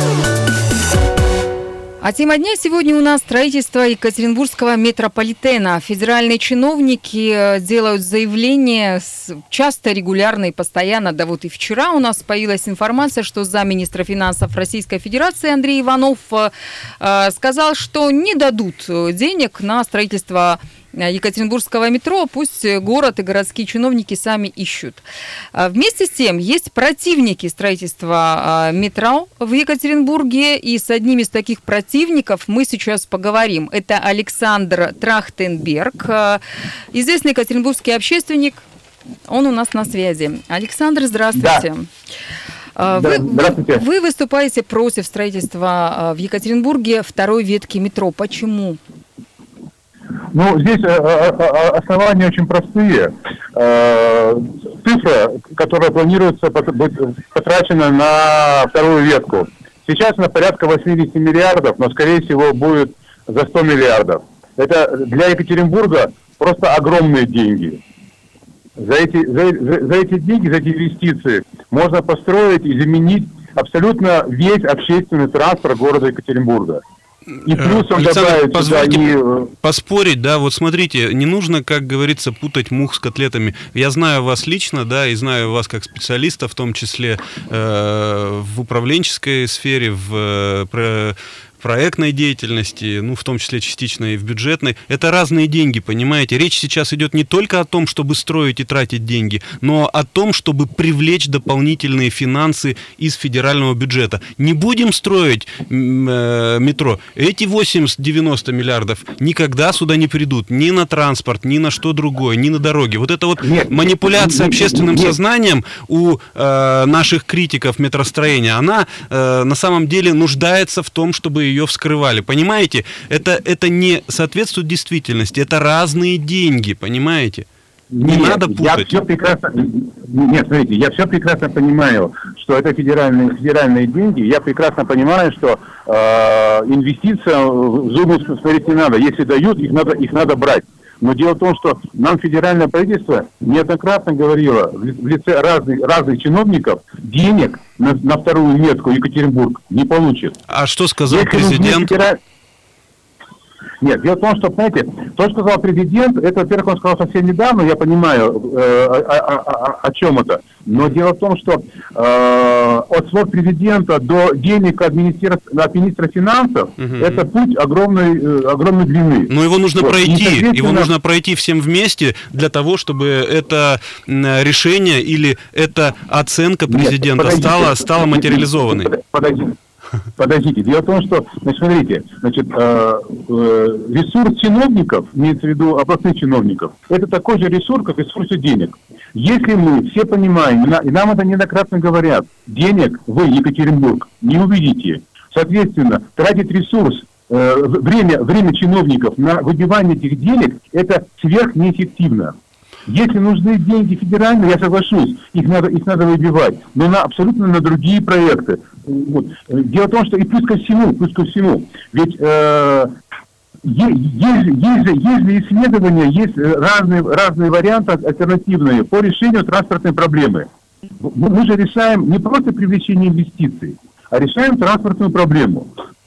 А тема дня сегодня у нас строительство Екатеринбургского метрополитена. Федеральные чиновники э, делают заявления часто, регулярно и постоянно. Да вот и вчера у нас появилась информация, что замминистра финансов Российской Федерации Андрей Иванов э, э, сказал, что не дадут денег на строительство Екатеринбургского метро, пусть город и городские чиновники сами ищут. А вместе с тем, есть противники строительства а, метро в Екатеринбурге, и с одним из таких противников мы сейчас поговорим. Это Александр Трахтенберг, э, известный екатеринбургский общественник, он у нас на связи. Александр, здравствуйте. Да. Вы, Здравствуйте. Вы выступаете против строительства в Екатеринбурге второй ветки метро. Почему? Ну, здесь э, э, э, основания очень простые. Цифра, которая планируется быть потрачена на вторую ветку. Сейчас на порядка 80 миллиардов, но, скорее всего, будет за 100 миллиардов. Это для Екатеринбурга просто огромные деньги. За эти, за, за, за эти деньги, за эти инвестиции можно построить и заменить абсолютно весь общественный транспорт города Екатеринбурга. И плюсом Александр, позвольте и... Э, поспорить, да, вот смотрите, не нужно, как говорится, путать мух с котлетами. Я знаю вас лично, да, и знаю вас как специалиста, в том числе э, в управленческой сфере, в э, проектной деятельности, ну, в том числе частично и в бюджетной. Это разные деньги, понимаете? Речь сейчас идет не только о том, чтобы строить и тратить деньги, но о том, чтобы привлечь дополнительные финансы из федерального бюджета. Не будем строить э, метро. Эти 80-90 миллиардов никогда сюда не придут. Ни на транспорт, ни на что другое, ни на дороги. Вот это вот нет, манипуляция нет, общественным нет. сознанием у э, наших критиков метростроения, она э, на самом деле нуждается в том, чтобы ее вскрывали. Понимаете? Это, это не соответствует действительности. Это разные деньги, понимаете? Не Нет, надо путать. Я все прекрасно... Нет, смотрите, я все прекрасно понимаю, что это федеральные, федеральные деньги. Я прекрасно понимаю, что э, инвестиция в зубы смотреть не надо. Если дают, их надо, их надо брать. Но дело в том, что нам федеральное правительство неоднократно говорило в лице разных, разных чиновников денег на, на вторую метку Екатеринбург не получит. А что сказал Если президент? Федераль... Нет, дело в том, что, знаете, то, что сказал президент, это, во-первых, он сказал совсем недавно, я понимаю, э, о, о, о, о чем это. Но дело в том, что э, от слов президента до денег от министра, от министра финансов, угу. это путь огромной, э, огромной длины. Но его нужно вот. пройти, соответственно... его нужно пройти всем вместе для того, чтобы это решение или эта оценка президента Нет, стала, стала материализованной. Подождите. Подождите, дело в том, что, значит, смотрите, значит, э, э, ресурс чиновников, имеется в виду областных чиновников, это такой же ресурс, как ресурсы денег. Если мы все понимаем, и нам это неоднократно говорят, денег вы, Екатеринбург, не увидите, соответственно, тратить ресурс э, время, время чиновников на выбивание этих денег, это сверх неэффективно. Если нужны деньги федеральные, я соглашусь, их надо, их надо выбивать, но на абсолютно на другие проекты. Вот. Дело в том, что и плюс ко всему, плюс ко всему, ведь э, есть, есть, есть исследования, есть разные, разные варианты альтернативные по решению транспортной проблемы. Мы же решаем не просто привлечение инвестиций, а решаем транспортную проблему.